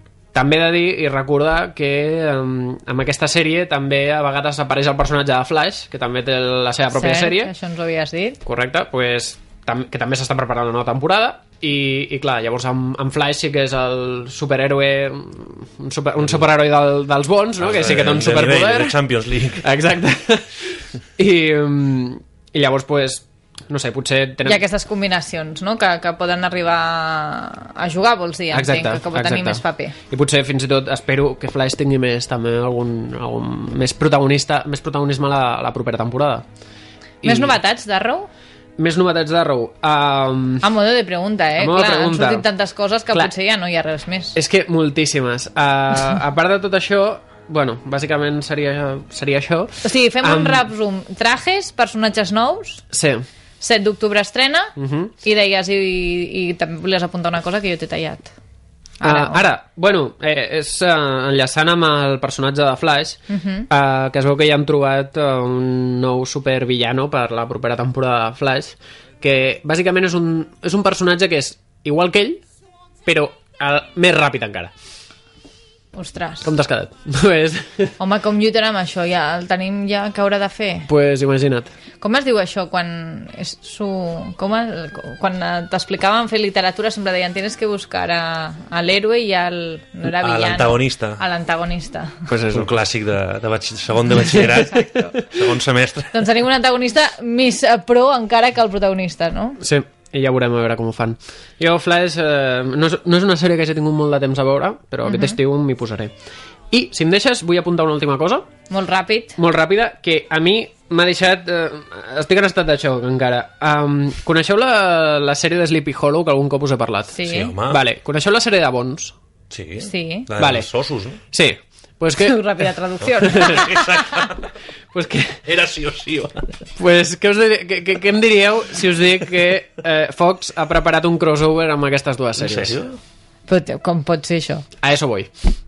També he de dir i recordar que um, amb aquesta sèrie també a vegades apareix el personatge de Flash, que també té la seva pròpia Cert, sèrie. Això ens ho havies dit. Correcte, pues, tam que també s'està preparant una nova temporada i, i clar, llavors en, en Flash sí que és el superhéroe un, super, un superheroi del, dels bons no? que sí que té un Eh, De nivell, superpoder De Champions League. exacte i, mm, i llavors pues, no sé, potser Hi tenen... ha aquestes combinacions, no?, que, que poden arribar a jugar, vols dir, entenc, Exacte, que, que pot exacte. tenir més paper. I potser fins i tot espero que Flash tingui més també algun, algun més protagonista, més protagonisme a la, a la propera temporada. I- Més novetats d'Arrow? Més novetats d'Arrow. Um, A modo de pregunta, eh? A modo de Clar, pregunta. han sortit tantes coses que Clar. potser ja no hi ha res més. És que moltíssimes. Uh, a part de tot això, bueno, bàsicament seria, seria això. O sigui, fem Am- un resum. Trajes, personatges nous, Sí. 7 d'octubre estrena, Mhm. i deies, i, i, i també volies apuntar una cosa que jo t'he tallat. Ara, Ara. uh, ara bueno, eh, és uh, enllaçant amb el personatge de Flash, uh -huh. uh, que es veu que ja hem trobat uh, un nou supervillano per la propera temporada de Flash, que bàsicament és un, és un personatge que és igual que ell, però uh, més ràpid encara. Ostres. Com t'has quedat? pues, Home, com lluitarà amb això? Ja el tenim ja que haurà de fer. pues imagina't. Com es diu això quan... És su... com el... Quan eh, t'explicaven fer literatura sempre deien tienes que buscar a, a l'héroe i al... No era A villano. l'antagonista. A l'antagonista. Pues és un clàssic de, de batx... segon de batxillerat, segon semestre. doncs tenim un antagonista més eh, pro encara que el protagonista, no? Sí, i ja veurem a veure com ho fan. Jo, Flash, eh, no, és, no és una sèrie que hagi tingut molt de temps a veure, però aquest estiu m'hi posaré. I, si em deixes, vull apuntar una última cosa, Molt ràpid. molt ràpida, que a mi m'ha deixat... Eh, estic en estat de xoc, encara. Um, coneixeu la, la sèrie de Sleepy Hollow, que algun cop us he parlat? Sí. Sí, home. Vale, coneixeu la sèrie de Bons? Sí. Sí. La de Vale. els ossos, no? Sí. Pues que... Ràpida traducció. Exacte. Pues que... Era sí o sí. home. Pues, què, us diré, què, què, què em diríeu si us dic que eh, Fox ha preparat un crossover amb aquestes dues En sèries? sèrio? Però te- com pot ser això? A eso voy.